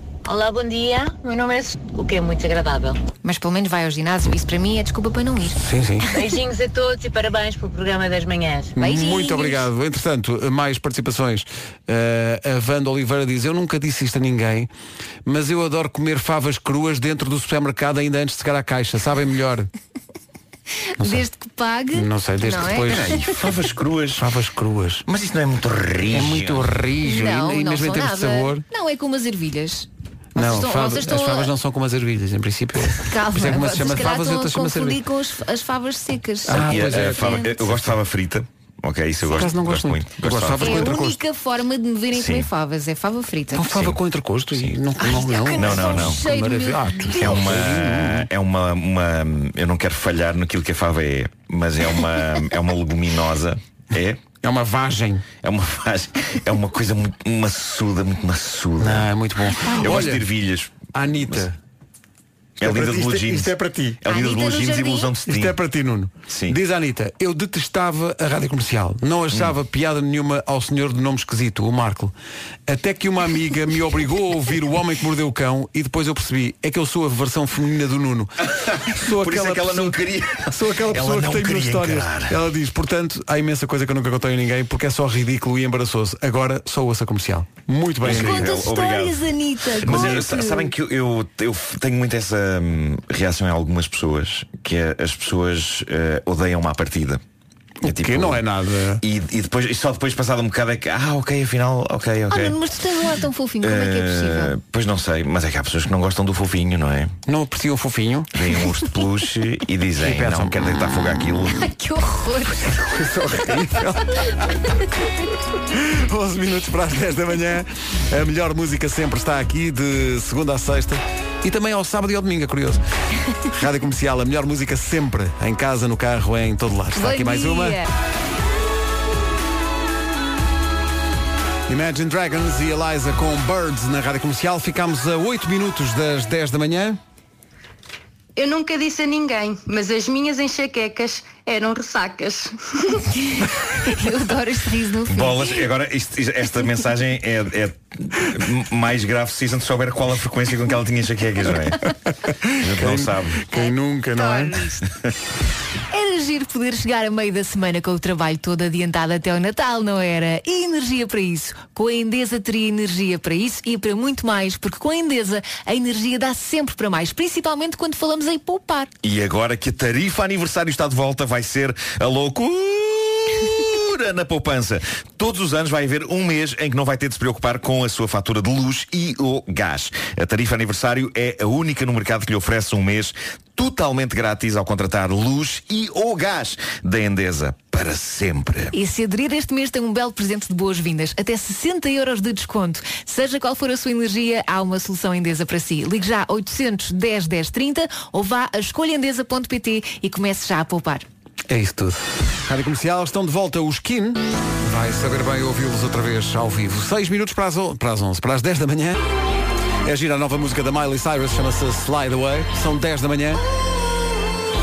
Olá, bom dia. Meu nome é o que é muito agradável. Mas pelo menos vai ao ginásio, isso para mim é desculpa para não ir. Sim, sim. Beijinhos a todos e parabéns pelo programa das manhãs. Muito obrigado. Entretanto, mais participações. Eh, a Wanda Oliveira diz, eu nunca disse isto a ninguém, mas eu adoro comer favas cruas dentro do supermercado ainda antes de chegar à caixa. Sabem melhor. Desde que pague. Não sei, desde não que é? depois. Peraí, favas cruas. Favas cruas. Mas isso não é muito rijo. É muito rijo Não, e, e não mesmo em termos nada. de sabor. Não, é como as ervilhas. Não, estão- fava- as a- favas não são como as ervilhas, em princípio. Calma, é uma se chama favas e estão outra a chama-se com as, as favas secas. Ah, a- pois é. a fava- eu gosto de fava frita. Ok, isso eu gosto, não gosto muito. Eu gosto favas é com a entrecosto. única forma de me verem comer favas, é fava frita. Não fava com entrecosto e não, não, não, Não, não, não. cheiro, Maravilha. meu Ah, É uma, é uma, uma. Eu não quero falhar naquilo que a fava é, mas é uma, é uma leguminosa. É? É uma vagem. É uma vagem. É uma coisa muito maçuda, muito maçuda. Não, é muito bom. Eu gosto Olha, de ervilhas. A Anitta. É linda de isto, blue é- jeans. isto é para ti. É linda de blue jeans e blusão de cetim. Isto é para ti, Nuno. Sim. Diz a Anitta, eu detestava a rádio comercial. Não achava piada nenhuma ao senhor de nome esquisito, o Marco. Até que uma amiga me obrigou a ouvir o homem que mordeu o cão e depois eu percebi, é que eu sou a versão feminina do Nuno. Sou Por isso é que ela não queria. Sou aquela Ela pessoa não que tem mil histórias. encarar. Ela diz, portanto, há imensa coisa que eu nunca contei a ninguém porque é só ridículo e embaraçoso. Agora sou ouça comercial. Muito bem, Incrível. Anitta. Obrigado. histórias, Anitta? Mas eu- sa- sabem que eu, eu, eu tenho muito essa reação em algumas pessoas, que é as pessoas eh, odeiam uma partida. É que não é nada. E, e depois, e só depois passado um bocado é que, ah, ok, afinal, ok, Ah, ok. Nuno, mas tu tens um ar tão fofinho, como é que é Eh, possível? pois não sei, mas é que há pessoas que não gostam do fofinho, não é? Não apreciam o fofinho? Vêm um urso de peluche e dizem, E pensam, não, quero deitar fogo àquilo. Ai, que horror! Isso é horrível. 11 minutos para as 10 da manhã. A melhor música sempre está aqui, de segunda a sexta. E também ao sábado e ao domingo, é curioso. Rádio Comercial, a melhor música sempre. Em casa, no carro, em todo lado. Está aqui mais uma. Dia. Imagine Dragons e Eliza com Birds na Rádio Comercial. Ficámos a 8 minutos das 10 da manhã. Eu nunca disse a ninguém, mas as minhas enxaquecas eram ressacas. Eu adoro este riso no fim. Bolas, agora isto- isto- esta mensagem é, é mais grave se a gente souber qual a frequência com que ela tinha enxaquecas, não é? A gente não sabe. Quem nunca, não é? Era giro poder chegar a meio da semana com o trabalho todo adiantado até o Natal, não era? E energia para isso. Com a Endesa teria energia para isso e para muito mais, porque com a Endesa a energia dá sempre para mais, principalmente quando falamos em poupar. E agora que a tarifa aniversário está de volta, vai ser a loucura na poupança. Todos os anos vai haver um mês em que não vai ter de se preocupar com a sua fatura de luz e o gás. A tarifa aniversário é a única no mercado que lhe oferece um mês totalmente grátis ao contratar luz e ou gás da Endesa para sempre. E se aderir este mês tem um belo presente de boas-vindas, até 60 euros de desconto. Seja qual for a sua energia, há uma solução Endesa para si. Ligue já 810 10 30 ou vá a escolhaendesa.pt e comece já a poupar. É isso tudo. Rádio Comercial, estão de volta os Skin. Vai saber bem ouvi-los outra vez ao vivo. 6 minutos para as, para as 11, para as 10 da manhã. É gira a nova música da Miley Cyrus, chama-se Slide Away. São 10 da manhã.